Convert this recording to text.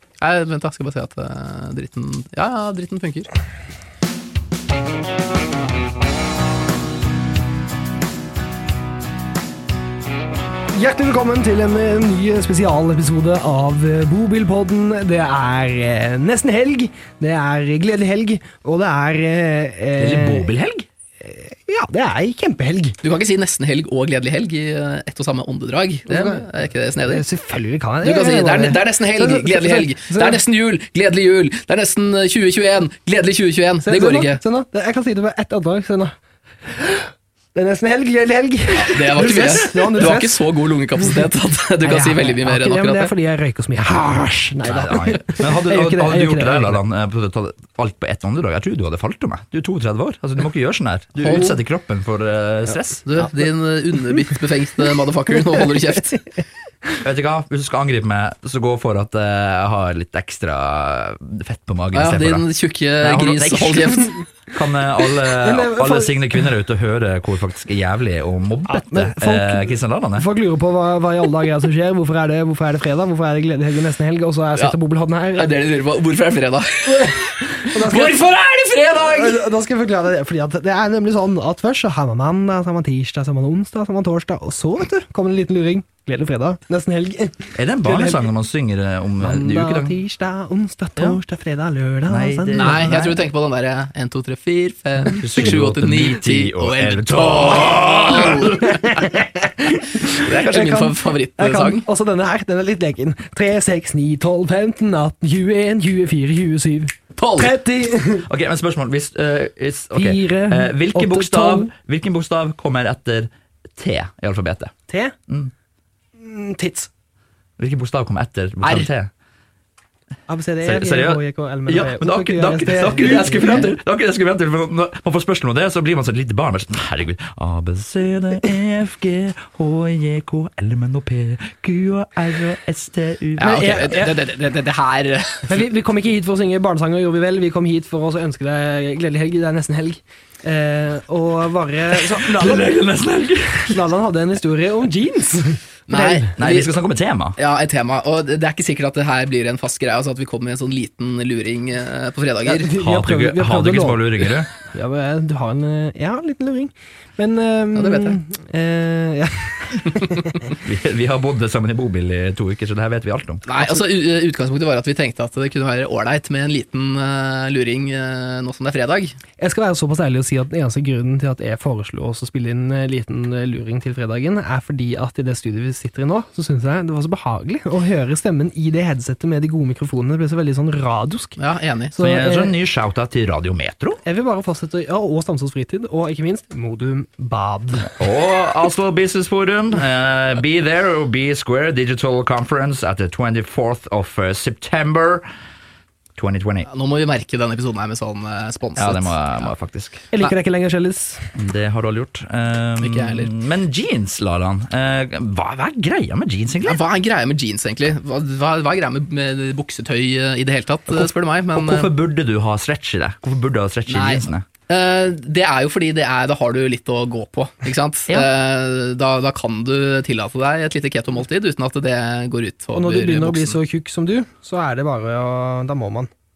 Nei, vent, da. Skal jeg bare se at eh, dritten Ja, ja, dritten funker. Hjertelig velkommen til en eh, ny spesialepisode av eh, Bobilpodden. Det er eh, nesten helg, det er gledelig helg, og det er eh, eh, Eller bobilhelg? Ja, det er kjempehelg. Du kan ikke si nesten helg og gledelig helg i eh, ett og samme åndedrag. Det Hvorfor er ikke det snedig. Eh, Selvfølgelig Du kan jeg kan si det er, det er nesten helg, gledelig helg. Det er nesten jul, gledelig jul. Det er nesten eh, 2021, gledelig 2021. Det går ikke. Se nå, se nå. jeg kan si det med ett andrag. Se nå. Det er nesten helg, gledelig helg. Det var ikke Null stress. Det var mye. null Du har stress. ikke så god lungekapasitet at du Nei, kan si jeg- veldig mye jeg mer har ikke enn det, men Det akkurat er det. fordi jeg røyker så mye hasj. Nei da. Nei. Jeg Men hadde, gjør ikke hadde, det, jeg hadde du gjør gjort ikke det, det. Lelland, eh, prøvd å ta alt på ett åndedrag, jeg tror du hadde falt av meg. Du er 32 år. Altså, du må ikke gjøre sånn her. Du Hold. utsetter kroppen for eh, stress. Du, din eh, underbitt befengte motherfucker, nå holder du kjeft. Vet du hva, Hvis du skal angripe meg, så gå for at eh, jeg har litt ekstra fett på magen. Ja, i stedet for, da. din tjukke eh, Nei, hold- gris, nei, hold kjeft. Kan eh, Men, alle, eh, alle folk- single kvinner ute høre hvor faktisk er jævlig og mobbete men folk- eh, Kristian Laland er? Folk lurer på hva, hva i alle dager er det som skjer. Hvorfor er det, hvorfor er det fredag? Hvorfor er det gledelig helg og nesten helg? Og så er Ja. Sette Bobelhodden her. Det er det de lurer på. Hvorfor er det fredag? Og da skal jeg- Hvorfor er det fredag?! Da skal jeg forklare deg det. Fordi at det er nemlig sånn at først så har man mandag, så har man tirsdag, så har man onsdag, så har man torsdag, og så, vet du, kommer en liten luring. Gledelig fredag. Nesten helg. Er det en barnesang når man synger eh, om eh, de Mandag, ukedagene? tirsdag, onsdag, torsdag, fredag, lørdag Nei, det- søndag. Nei, jeg tror du tenker på den eh, derre 1, 2, 3, 4, 5, 6, 7, 8, 9, 10 og 11, 12! Det er kanskje Jeg min kan- fa- Jeg favorittsang. kan også denne her. Den er litt leken. 3, 6, 9, 12, 15, 18, 21, 24, 27, Tolv! 30 Ok, men spørsmål hvis, eh, hvis, ok. Fire, Eh, hvilken, åtte, bokstav, tolv. hvilken bokstav kommer etter T i alfabetet? T? Mm. Mm, Tits. Hvilken bokstav kommer etter bokstav R. T? ABCD, Ser- seriøst? Ja, men det var ikke det var ikke- det var ikke det jeg skulle frem til! Det var ikke det jeg skulle frem til for Når man får spørsmål om det, så blir man som et lite barn. bare Sånn, herregud. A, B, C, D, E, F, G, H, J, K, L, M, N, O, P, Q, og R, og S, T, U Ja, ok, jeg- det, det, det, det, det her Men vi, vi kom ikke hit for å synge barnesanger, gjorde vi vel? Vi kom hit for å ønske deg gledelig helg. Det er nesten helg. Eh, og bare så, Lalan, Lalan hadde en historie om jeans. Nei, Nei, vi skal snakke om et tema. ja, et tema. Og det det er ikke sikkert at det her blir en fast greie, altså at vi kommer med en sånn liten luring eh, på fredager. vi- vi har Har du prøvd- vi har ikke- har prøvd du å ikke låne- små luringer, du? Ja, men jeg- du har en eh, Ja, en liten luring. Men eh, Ja, det vet eh, ja. Vi, vi har bodd sammen i bobil i to uker, så det her vet vi alt om. Nei, altså u- Utgangspunktet var at vi tenkte at det kunne være ålreit med en liten eh, luring eh, nå som det er fredag. Jeg skal være såpass ærlig å si at den eneste grunnen til at jeg foreslo oss å spille inn en liten eh, luring til fredagen, er fordi at i det studioet vi sitter i nå, så syns jeg det var så behagelig å høre stemmen i det headsetet med de gode mikrofonene. Det ble så veldig sånn radiosk. Ja, Enig. Så, Så jeg eh, en ny shout-out til Radio Metro. Jeg vil bare fastsette ja, og Stamsås fritid, og ikke minst Modum Bad. Og Oslo altså Business Forum. eh, be there or be square digital conference at the 24th of eh, September 2020. Ja, Nå må vi merke denne episoden her med sånn eh, sponset. Ja, det må jeg må jeg faktisk. Jeg liker deg ikke lenger, Kjellis. Det har du aldri gjort. Um, Ikke jeg heller. Men jeans, Lalan. Eh, hva, hva er greia med jeans, Ja, egentlig? Hva er greia med jeans, egentlig? Hva, hva, hva er greia med, med buksetøy eh, i det hele tatt, eh, spør du meg? Og Men, hvorfor burde du ha stretch i det? Hvorfor burde du ha stretch i Nei. jeansene? eh, det er jo fordi det er, da har du litt å gå på, ikke sant? Eh, da, da kan du tillate deg et lite keto-måltid uten at det går ut Og over når du begynner å bli buksen. så tjukk som du, så er det bare å Da må man.